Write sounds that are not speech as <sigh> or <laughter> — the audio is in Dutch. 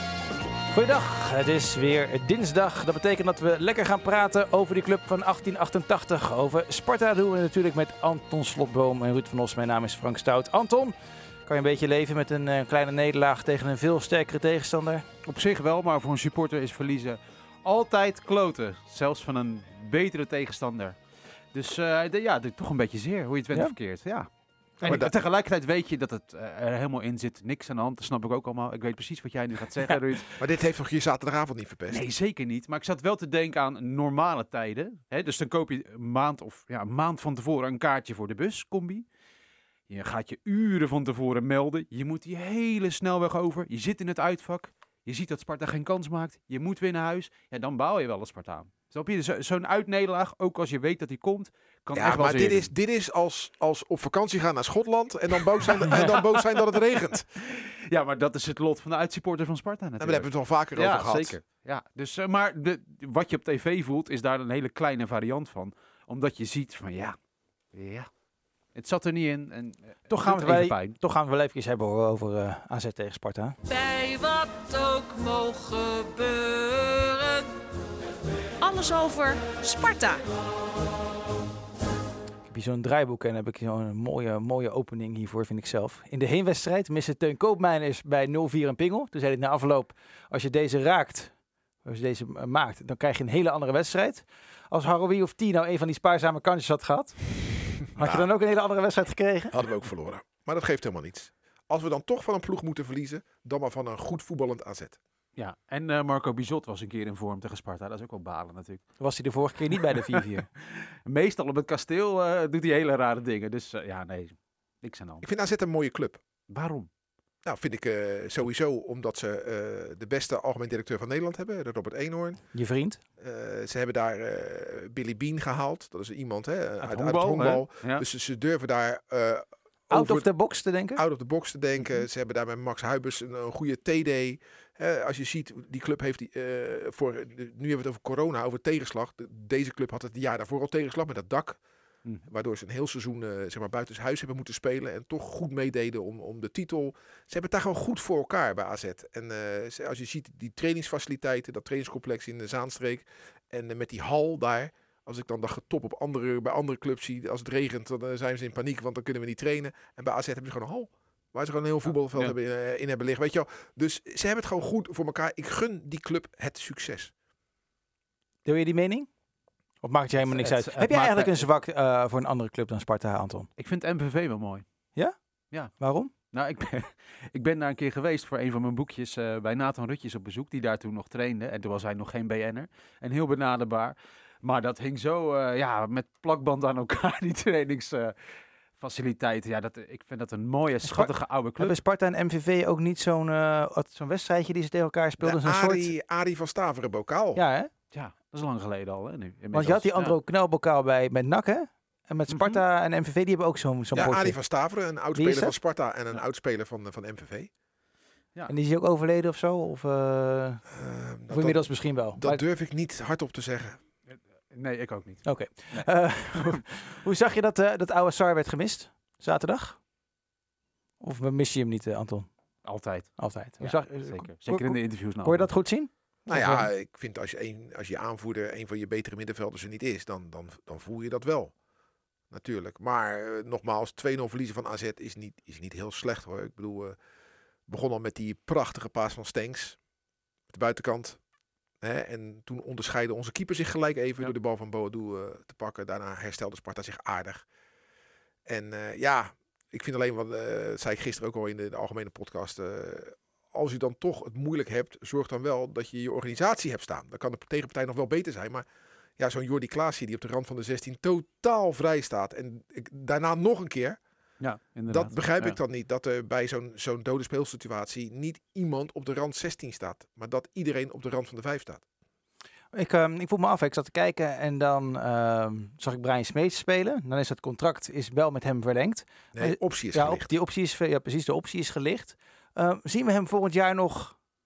Goeiedag, het is weer dinsdag. Dat betekent dat we lekker gaan praten over die club van 1888. Over Sparta doen we natuurlijk met Anton Slotboom en Ruud van Os. Mijn naam is Frank Stout. Anton, kan je een beetje leven met een eh, kleine nederlaag tegen een veel sterkere tegenstander? Op zich wel, maar voor een supporter is verliezen altijd kloten. Zelfs van een betere tegenstander. Dus eh, de- ja, doet toch een beetje zeer, hoe je het went Ja? of verkeerd. Ja. En Maar da- tegelijkertijd weet je dat het eh, er helemaal in zit. Niks aan de hand, dat snap ik ook allemaal. Ik weet precies wat jij nu gaat zeggen, Ruud. Maar dit heeft toch je zaterdagavond niet verpest? Nee, zeker niet. Maar ik zat wel te denken aan normale tijden. Hè? Dus dan koop je een maand of ja, een maand van tevoren een kaartje voor de buscombi. Je gaat je uren van tevoren melden. Je moet die hele snelweg over. Je zit in het uitvak. Je ziet dat Sparta geen kans maakt. Je moet weer naar huis. Ja, dan bouw je wel als Spartaan. Snap je? Zo- Zo'n uitnederlaag, ook als je weet dat die komt, kan ja, echt wel maar zeer dit is, dit is als, als op vakantie gaan naar Schotland en dan boos <laughs> zijn, en dan boos zijn dat het regent. Nou, doen. Ja, maar dat is het lot van de uitsupporter van Sparta maar daar natuurlijk. hebben we het al vaker ja, over gehad. zeker. Ja, dus, eh, maar de, wat je op tv voelt, is daar een hele kleine variant van. Omdat je ziet van ja, ja. het zat er niet in. En, eh, Toch gaan, het we, doet even pijn. toch gaan we wel even hebben hoor, over eh, AZ tegen Sparta. Bij wat ook mogen gebeuren. Alles over Sparta. Ik heb hier zo'n draaiboek en heb ik zo'n mooie, mooie opening hiervoor, vind ik zelf. In de heenwedstrijd miste Teun Koopmeiners bij 0-4 een pingel. Toen zei hij na afloop, als je deze raakt, als je deze eh, maakt, dan krijg je een hele andere wedstrijd. Als Haroui of Tino een van die spaarzame kansjes had <laughs> gehad, had je Nou. dan ook een hele andere wedstrijd gekregen? Hadden we ook verloren. Maar dat geeft helemaal niets. Als we dan toch van een ploeg moeten verliezen, dan maar van een goed voetballend AZ. Ja, en eh, Marco Bizot was een keer in vorm tegen Sparta. Dat is ook wel balen natuurlijk. Dan was hij de vorige keer niet bij <laughs> de 4-4. Meestal op het kasteel eh, doet hij hele rare dingen. Dus eh, ja, nee, niks aan de hand. Ik vind AZ een mooie club. Waarom? Nou, vind ik eh, sowieso omdat ze eh, de beste algemeen directeur van Nederland hebben, de Robert Eenhoorn. Je vriend? Eh, ze hebben daar eh, Billy Bean gehaald. Dat is iemand hè, uit, uit het honkbal, honkbal. hè? Ja. Dus ze, ze durven daar eh, Out over of the box te denken? out of the box te denken. Ze hebben daar met Max Huibers een, een goede TD. Eh, als je ziet, die club heeft die, eh, voor, de- nu hebben we het over corona, over tegenslag. De- deze club had het jaar daarvoor al tegenslag met dat dak. Mhm. Waardoor ze een heel seizoen eh, zeg maar, buitenshuis hebben moeten spelen. En toch goed meededen om, om de titel. Ze hebben het daar gewoon goed voor elkaar bij AZ. En eh, ze- als je ziet die trainingsfaciliteiten, dat trainingscomplex in de Zaanstreek. En eh, met die hal daar. Als ik dan dat getop op andere, bij andere clubs zie, als het regent, dan eh, zijn ze in paniek, want dan kunnen we niet trainen. En bij AZ hebben ze gewoon een hal. Waar ze gewoon een heel voetbalveld ja. hebben, eh, in hebben liggen. Weet je wel. Dus ze hebben het gewoon goed voor elkaar. Ik gun die club het succes. Deel je die mening? Of maakt je helemaal niks Het- uit? het Heb jij maakt- eigenlijk een zwak eh, voor een andere club dan Sparta, Anton? Ik vind MVV wel mooi. Waarom? Nou, ik ben, <laughs> ik ben daar een keer geweest voor een van mijn boekjes eh, bij Nathan Rutjes op bezoek, die daar toen nog trainde. En toen was hij nog geen BN'er. En heel benaderbaar. Maar dat hing zo eh, ja, met plakband aan elkaar, <laughs> die trainingsfaciliteiten. ja, dat, ik vind dat een mooie, schattige oude club. Hebben Sparta en MVV ook niet zo'n eh, wat- zo'n wedstrijdje die ze tegen elkaar speelden? De Zo'n soort... Arie, Arie van Staveren bokaal. Ja, hè? Ja, dat is lang geleden al. Hè, nu, Want inmiddels. je had die Ja. Andro knelbokaal bij met NAC, hè? En met Sparta en MVV, die hebben ook zo'n zo'n Mhm. Ja, potje. Arie van Staveren, een Wie is oudspeler van dat? Sparta en een Ja. oudspeler van, eh, van MVV. En die is ook overleden of zo? Of, eh, Eh, of nou, dat inmiddels misschien wel. dat Maar- durf ik niet hardop te zeggen. Nee, ik ook niet. Oké. Eh, <laughs> hoe zag je dat, eh dat oude Sar werd gemist? Zaterdag? Of mis je hem niet, eh, Anton? Altijd. Altijd. Hoe Ja, zag, zeker. Nou, zeker in de interviews. na Hoor je dat afloop. goed zien? Nou Of, ja, ik vind als je, een, als je aanvoerder een van je betere middenvelders er niet is, dan, dan, dan voel je dat wel. Natuurlijk. Maar eh, nogmaals, 2-0 verliezen van AZ is niet, is niet heel slecht hoor. Ik bedoel, eh, begon al met die prachtige paas van Stenks. De buitenkant. Hè? En toen onderscheidde onze keeper zich gelijk even Ja. door de bal van Boadu eh, te pakken. Daarna herstelde Sparta zich aardig. En eh, ja, ik vind alleen wat, eh, dat zei ik gisteren ook al in de, de algemene podcast. eh, als u dan toch het moeilijk hebt, zorg dan wel dat je je organisatie hebt staan. Dan kan de tegenpartij nog wel beter zijn. Maar ja, zo'n Jordi Klaasje die op de rand van de 16 totaal vrij staat. En ik, daarna nog een keer. Ja, inderdaad. Dat begrijp Ja. ik dan niet. Dat er bij zo'n zo'n dode speelsituatie niet iemand op de rand 16 staat. Maar dat iedereen op de rand van de 5 staat. Ik, ehm, ik voel me af. Ik zat te kijken en dan ehm, zag ik Brian Smeets spelen. Dan is dat contract is wel met hem verlengd. Maar- Nee, optie is ja, op- gelicht. die optie is, ja, precies, de optie is gelicht. Ehm, zien we hem volgend jaar nog